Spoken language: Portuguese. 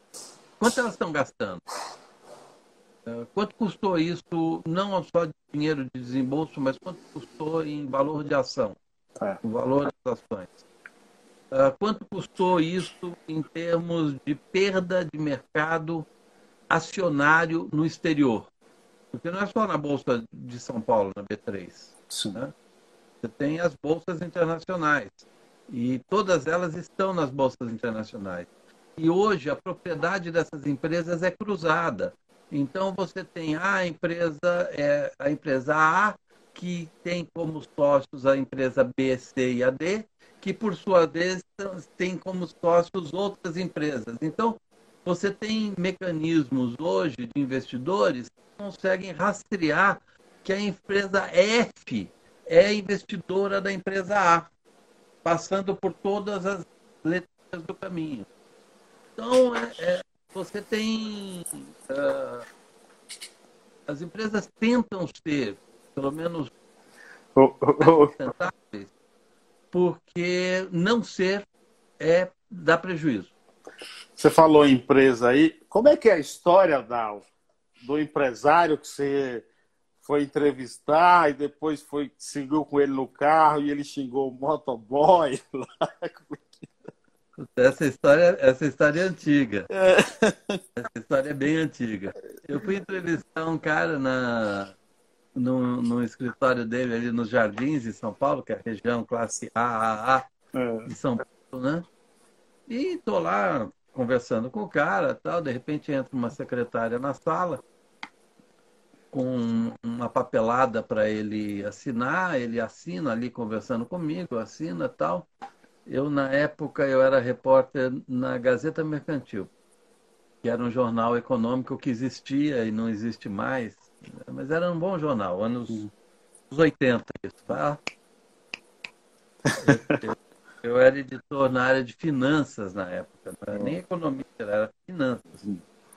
Quanto elas estão gastando? Uh, quanto custou isso, não só de dinheiro de desembolso, mas quanto custou em valor de ação? É. O valor das ações. quanto custou isso em termos de perda de mercado acionário no exterior? Porque não é só na Bolsa de São Paulo, na B3. Né? Você tem as bolsas internacionais. E todas elas estão nas bolsas internacionais. E hoje a propriedade dessas empresas é cruzada. Então você tem a empresa, é, a empresa A, que tem como sócios a empresa B, C e a D, que por sua vez tem como sócios outras empresas. Então, você tem mecanismos hoje de investidores conseguem rastrear que a empresa F é investidora da empresa A, passando por todas as letras do caminho. Então, é, é, você tem. Uh, as empresas tentam ser, pelo menos, sustentáveis, porque não ser é dá prejuízo. Você falou em empresa aí. Como é que é a história, Dal, do empresário que você foi entrevistar e depois foi seguiu com ele no carro e ele xingou o motoboy lá. Essa história, essa história é antiga. É. Essa história é bem antiga. Eu fui entrevistar um cara na, no, no escritório dele ali nos Jardins de São Paulo, que é a região classe AAA é. de São Paulo, né? E tô lá conversando com o cara, tal, de repente entra uma secretária na sala com uma papelada para ele assinar, ele assina ali conversando comigo, assina tal. Eu na época eu era repórter na Gazeta Mercantil, que era um jornal econômico que existia e não existe mais, mas era um bom jornal, anos, anos 80 isso, tá? Eu, eu, eu, era editor na área de finanças na época, não era nem economia, era finanças.